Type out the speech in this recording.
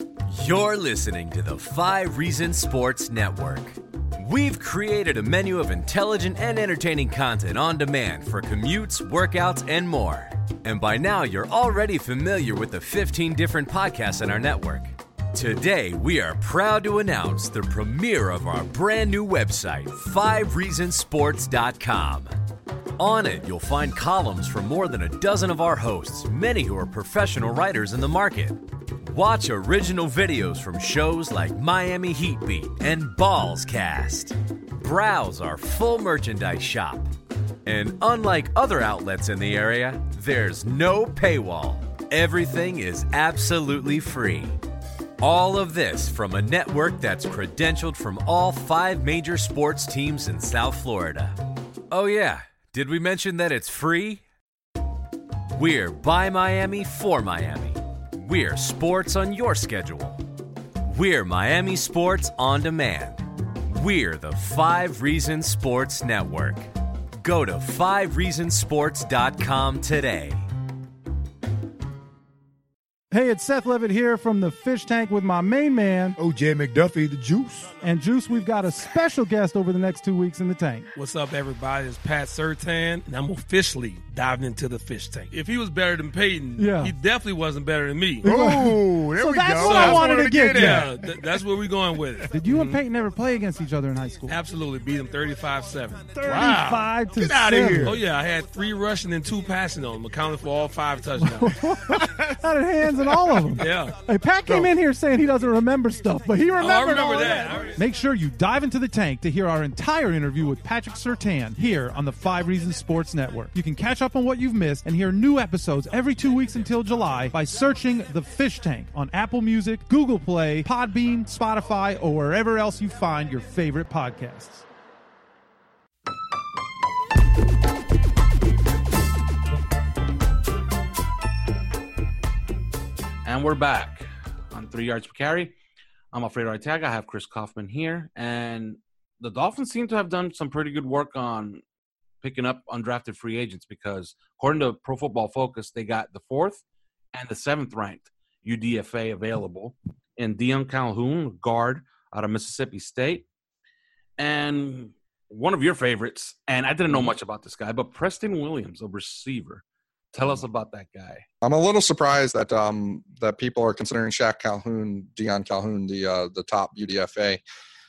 You're listening to the Five Reasons Sports Network. We've created a menu of intelligent and entertaining content on demand for commutes, workouts, and more. And by now, you're already familiar with the 15 different podcasts in our network. Today, we are proud to announce the premiere of our brand new website, 5reasonsports.com. On it, you'll find columns from more than a dozen of our hosts, many who are professional writers in the market. Watch original videos from shows like Miami Heat Beat and Balls Cast. Browse our full merchandise shop. And unlike other outlets in the area, there's no paywall. Everything is absolutely free. All of this from a network that's credentialed from all five major sports teams in South Florida. Oh, yeah, did we mention that it's free? We're by Miami for Miami. We're sports on your schedule. We're Miami Sports on Demand. We're the Five Reasons Sports Network. Go to 5reasonsports.com today. Hey, it's Seth Levitt here from the Fish Tank with my main man. OJ McDuffie, the juice. And Juice, we've got a special guest over the next two weeks in the tank. What's up, everybody? It's Pat Surtain, and I'm officially diving into the fish tank. If he was better than Peyton, Yeah. he definitely wasn't better than me. Oh, there So we that's go. what I wanted to get Yeah, th- that's where we're going with it. Did you and Peyton ever play against each other in high school? Absolutely beat him 35 7. 35 to Get outta 7. here. Oh, yeah, I had three rushing and two passing on him, accounting for all five touchdowns. Had hands in all of them. yeah. Hey, Pat came in here saying he doesn't remember stuff, but he Oh, I remembered remember all that. I remember- Make sure you dive into the tank to hear our entire interview with Patrick Surtain here on the Five Reasons Sports Network. You can catch up on what you've missed and hear new episodes every two weeks until July by searching The Fish Tank on Apple Music, Google Play, Podbean, Spotify, or wherever else you find your favorite podcasts. And we're back on three yards per carry. I'm Alfredo Arteaga. I have Chris Kaufman here. And the Dolphins seem to have done some pretty good work on picking up undrafted free agents because, according to Pro Football Focus, they got the fourth and the seventh ranked UDFA available in Deion Calhoun, guard out of Mississippi State. And one of your favorites, and I didn't know much about this guy, but Preston Williams, a receiver. Tell us about that guy. I'm a little surprised that um, that people are considering Shaq Calhoun, Deion Calhoun, the uh, the top UDFA.